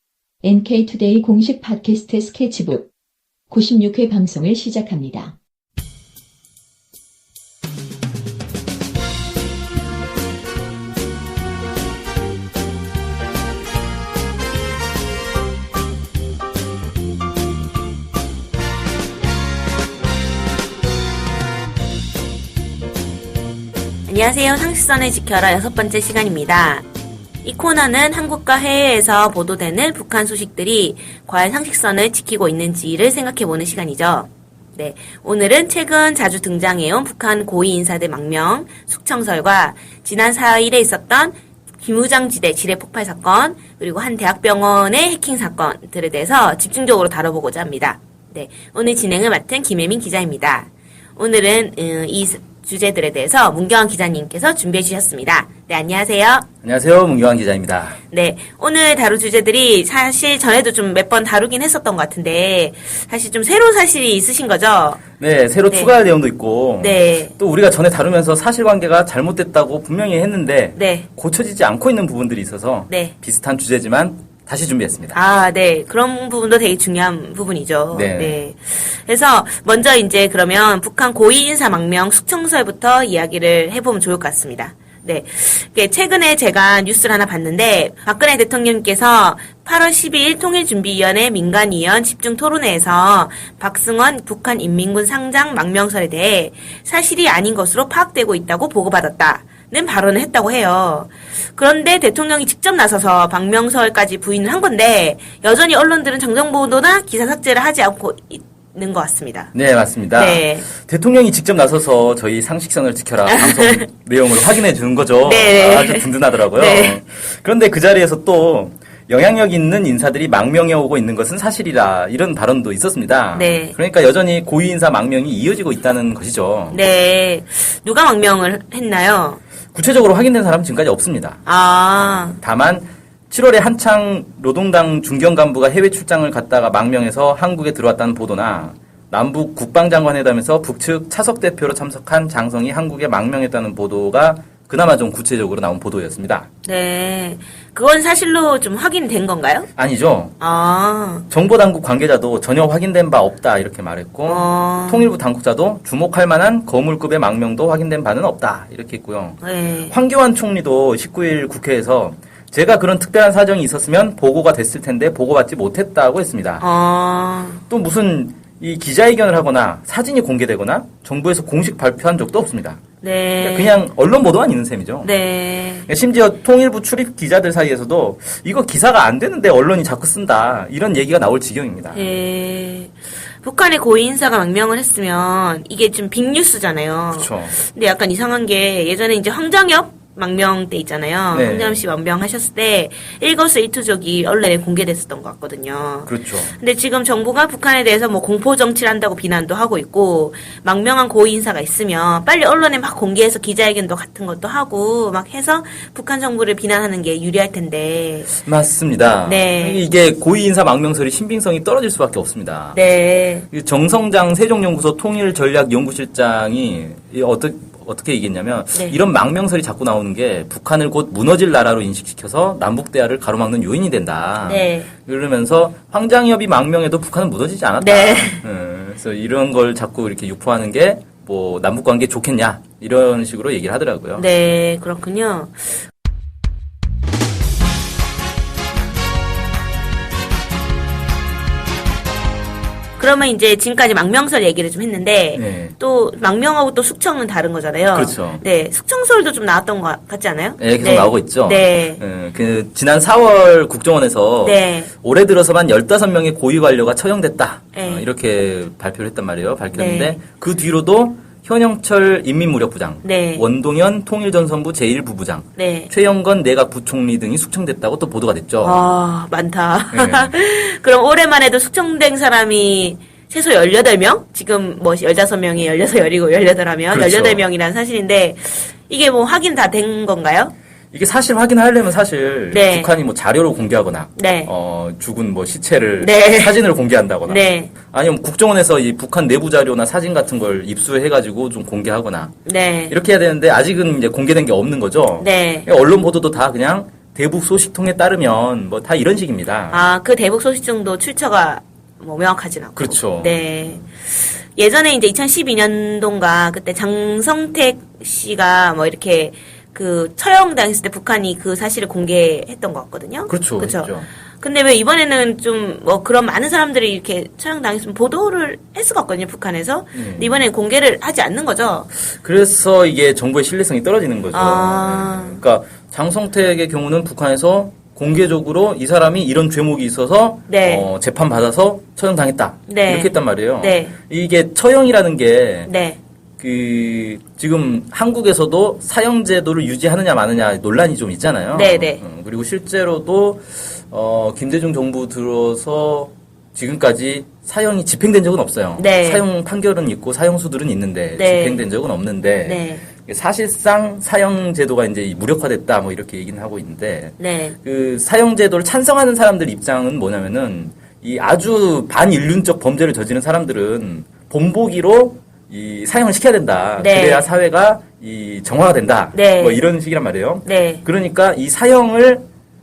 NK투데이 공식 팟캐스트 스케치북 96회 방송을 시작합니다. 안녕하세요. 상식선을 지켜라 여섯 번째 시간입니다. 이 코너는 한국과 해외에서 보도되는 북한 소식들이 과연 상식선을 지키고 있는지를 생각해보는 시간이죠. 네. 오늘은 최근 자주 등장해온 북한 고위 인사들 망명, 숙청설과 지난 4일에 있었던 김우장지대 지뢰 폭발 사건, 그리고 한 대학병원의 해킹 사건들에 대해서 집중적으로 다뤄보고자 합니다. 네. 오늘 진행을 맡은 김혜민 기자입니다. 오늘은 음, 이 주제들에 대해서 문경환 기자님께서 준비해 주셨습니다. 네, 안녕하세요. 안녕하세요. 문경환 기자입니다. 네, 오늘 다룰 주제들이 사실 전에도 좀 몇 번 다루긴 했었던 것 같은데 사실 좀 새로운 사실이 있으신 거죠? 네, 새로 네. 추가 내용도 있고 네. 또 우리가 전에 다루면서 사실관계가 잘못됐다고 분명히 했는데 네. 고쳐지지 않고 있는 부분들이 있어서 네. 비슷한 주제지만 다시 준비했습니다. 아, 네. 그런 부분도 되게 중요한 부분이죠. 네. 그래서 먼저 이제 그러면 북한 고위 인사 망명 숙청설부터 이야기를 해보면 좋을 것 같습니다. 네. 최근에 제가 뉴스를 하나 봤는데 박근혜 대통령께서 8월 12일 통일준비위원회 민간위원 집중 토론회에서 박승원 북한 인민군 상장 망명설에 대해 사실이 아닌 것으로 파악되고 있다고 보고받았다. 는 발언을 했다고 해요. 그런데 대통령이 직접 나서서 박명설까지 부인을 한 건데 여전히 언론들은 정정 보도나 기사 삭제를 하지 않고 있는 것 같습니다. 네, 맞습니다. 네. 대통령이 직접 나서서 저희 상식선을 지켜라 방송 내용을 확인해 주는 거죠. 네. 아주 든든하더라고요. 네. 그런데 그 자리에서 또 영향력 있는 인사들이 망명해 오고 있는 것은 사실이라 이런 발언도 있었습니다. 네. 그러니까 여전히 고위 인사 망명이 이어지고 있다는 것이죠. 네. 누가 망명을 했나요? 구체적으로 확인된 사람은 지금까지 없습니다. 아, 다만 7월에 한창 노동당 중견 간부가 해외 출장을 갔다가 망명해서 한국에 들어왔다는 보도나 남북 국방장관 회담에서 북측 차석 대표로 참석한 장성이 한국에 망명했다는 보도가 그나마 좀 구체적으로 나온 보도였습니다. 네. 그건 사실로 좀 확인된 건가요? 아니죠. 아, 정보당국 관계자도 전혀 확인된 바 없다 이렇게 말했고 어. 통일부 당국자도 주목할 만한 거물급의 망명도 확인된 바는 없다 이렇게 했고요. 네. 황교안 총리도 19일 국회에서 제가 그런 특별한 사정이 있었으면 보고가 됐을 텐데 보고받지 못했다고 했습니다. 어, 또 무슨 이 기자회견을 하거나 사진이 공개되거나 정부에서 공식 발표한 적도 없습니다. 네. 그냥 언론 보도만 있는 셈이죠. 네. 심지어 통일부 출입 기자들 사이에서도 이거 기사가 안 되는데 언론이 자꾸 쓴다 이런 얘기가 나올 지경입니다. 네. 북한의 고위 인사가 망명을 했으면 이게 좀 빅뉴스잖아요. 그렇죠. 근데 약간 이상한 게 예전에 이제 황정엽 망명 때 있잖아요. 네. 황정엽 씨 망명하셨을 때 일거수일투족이 언론에 공개됐었던 것 같거든요. 그렇죠. 근데 지금 정부가 북한에 대해서 뭐 공포 정치를 한다고 비난도 하고 있고 망명한 고위 인사가 있으면 빨리 언론에 막 공개해서 기자회견도 같은 것도 하고 막 해서 북한 정부를 비난하는 게 유리할 텐데. 맞습니다. 네. 이게 고위 인사 망명설이 신빙성이 떨어질 수밖에 없습니다. 네. 이 정성장 세종연구소 통일전략연구실장이 이 어떻게 어떻게 얘기했냐면 네. 이런 망명설이 자꾸 나오는 게 북한을 곧 무너질 나라로 인식시켜서 남북 대화를 가로막는 요인이 된다. 네. 그러면서 황장엽이 망명해도 북한은 무너지지 않았다. 네. 음, 그래서 이런 걸 자꾸 이렇게 유포하는 게 뭐 남북 관계 좋겠냐 이런 식으로 얘기를 하더라고요. 네, 그렇군요. 그러면 이제 지금까지 망명설 얘기를 좀 했는데 네. 또 망명하고 또 숙청은 다른 거잖아요. 그렇죠. 네, 숙청설도 좀 나왔던 것 같지 않아요? 네, 계속 나오고 있죠. 네. 음, 그 지난 4월 국정원에서 네. 올해 들어서만 15명의 고위 관료가 처형됐다. 네. 어, 이렇게 발표를 했단 말이에요. 밝혔는데 네. 그 뒤로도 현영철 인민무력부장, 네. 원동현 통일전선부 제1부부장, 네. 최영건 내각 부총리 등이 숙청됐다고 또 보도가 됐죠. 아, 많다. 네. 그럼 올해만 해도 숙청된 사람이 최소 18명? 지금 뭐 15명이 16열이고 18하면 그렇죠. 18명이라는 사실인데 이게 뭐 확인 다 된 건가요? 이게 사실 확인하려면 사실 네. 북한이 뭐 자료를 공개하거나 네. 어, 죽은 뭐 시체를 네. 사진을 공개한다거나 네. 아니면 국정원에서 이 북한 내부 자료나 사진 같은 걸 입수해가지고 좀 공개하거나 네. 이렇게 해야 되는데 아직은 이제 공개된 게 없는 거죠. 네. 언론 보도도 다 그냥 대북 소식통에 따르면 뭐 다 이런 식입니다. 아, 그 대북 소식중도 출처가 뭐 명확하진 않고. 그렇죠. 네. 예전에 이제 2012년도인가 그때 장성택 씨가 뭐 이렇게 그 처형당했을 때 북한이 그 사실을 공개했던 것 같거든요. 그렇죠. 그렇죠. 근데 왜 이번에는 좀 뭐 그런 많은 사람들이 이렇게 처형당했으면 보도를 할 수가 없거든요, 북한에서. 음. 이번에 공개를 하지 않는 거죠. 그래서 이게 정보의 신뢰성이 떨어지는 거죠. 아. 네. 그러니까 장성택의 경우는 북한에서 공개적으로 이 사람이 이런 죄목이 있어서 네. 어, 재판 받아서 처형당했다 네. 이렇게 했단 말이에요. 네. 이게 처형이라는 게 네. 그 지금 한국에서도 사형 제도를 유지하느냐 마느냐 논란이 좀 있잖아요. 네, 네. 음, 그리고 실제로도 어 김대중 정부 들어서 지금까지 사형이 집행된 적은 없어요. 네. 사형 판결은 있고 사형수들은 있는데 네. 집행된 적은 없는데 네. 사실상 사형 제도가 이제 무력화됐다 뭐 이렇게 얘기는 하고 있는데 네. 그 사형 제도를 찬성하는 사람들 입장은 뭐냐면은 이 아주 반인륜적 범죄를 저지른 사람들은 본보기로 이 사형을 시켜야 된다. 네. 그래야 사회가 이 정화가 된다. 네. 뭐 이런 식이란 말이에요. 네. 그러니까 이 사형을